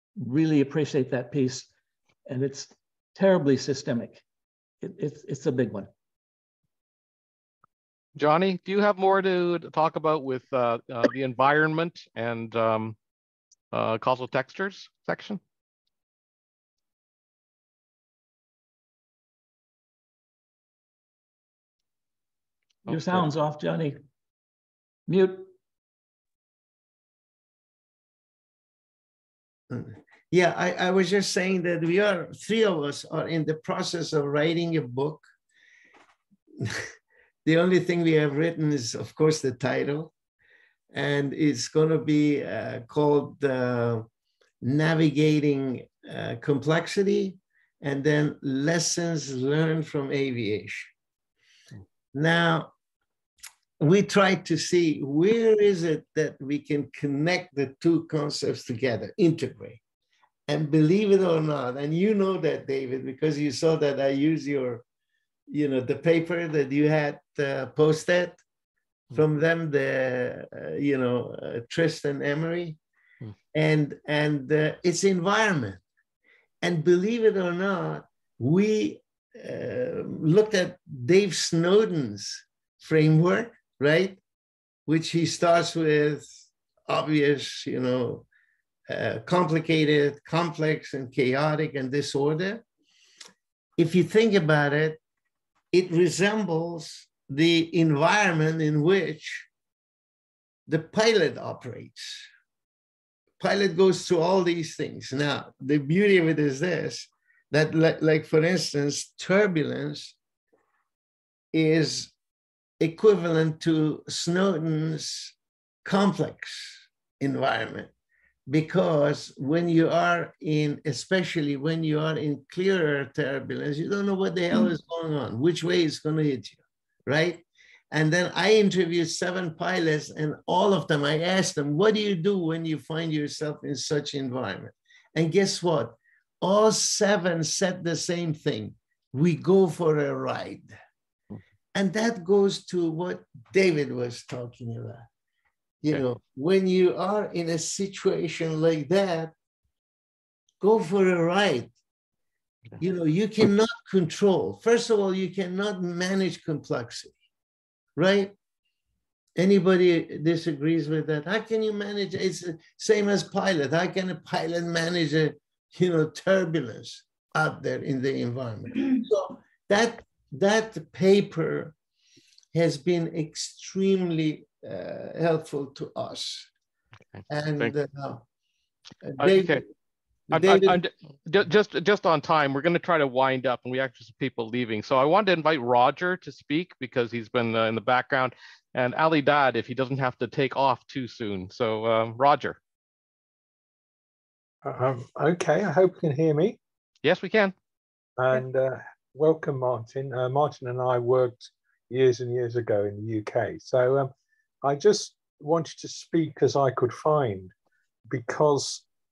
really appreciate that piece. And it's terribly systemic. It, it's, it's a big one. Johnny, do you have more to, talk about with uh, uh, the environment and um, uh, causal textures section? Your okay. sound's off, Johnny. Mute. Yeah, I, I was just saying that we are, three of us are in the process of writing a book. the only thing we have written is, of course, the title. And it's going to be uh, called uh, Navigating uh, Complexity and then Lessons Learned from Aviation. Now, we try to see where is it that we can connect the two concepts together, integrate. And believe it or not, and you know that, David, because you saw that I use your, you know, the paper that you had uh, posted mm. from them, the, uh, you know, uh, Trist and Emery, mm. and and uh, its environment. And believe it or not, we uh, looked at Dave Snowden's framework, right? Which he starts with obvious, you know, uh, complicated, complex, and chaotic and disorder. If you think about it, it resembles the environment in which the pilot operates. Pilot goes through all these things. Now, the beauty of it is this that, like, like for instance, turbulence is equivalent to Snowden's complex environment because when you are in, especially when you are in clear air turbulence, you don't know what the hell hmm. is going on, which way is going to hit you, right? And then I interviewed seven pilots, and all of them, I asked them, "What do you do when you find yourself in such environment?" And guess what? All seven said the same thing: "We go for a ride." And that goes to what David was talking about you know, when you are in a situation like that, go for a ride. You know, you cannot control. First of all, you cannot manage complexity, right? Anybody disagrees with that? How can you manage? It's the same as pilot. How can a pilot manage a, you know, turbulence out there in the environment? So that that paper has been extremely uh, helpful to us. Okay. And uh, David, okay. David, I'm, I'm, just just on time, we're going to try to wind up, and we actually have people leaving. So I wanted to invite Roger to speak because he's been uh, in the background, and Ali Dad if he doesn't have to take off too soon. So um, Roger. Um, okay, I hope you can hear me. Yes, we can. And uh, welcome, Martin. Uh, Martin and I worked years and years ago in the UK. So um, I just wanted to speak as I could find because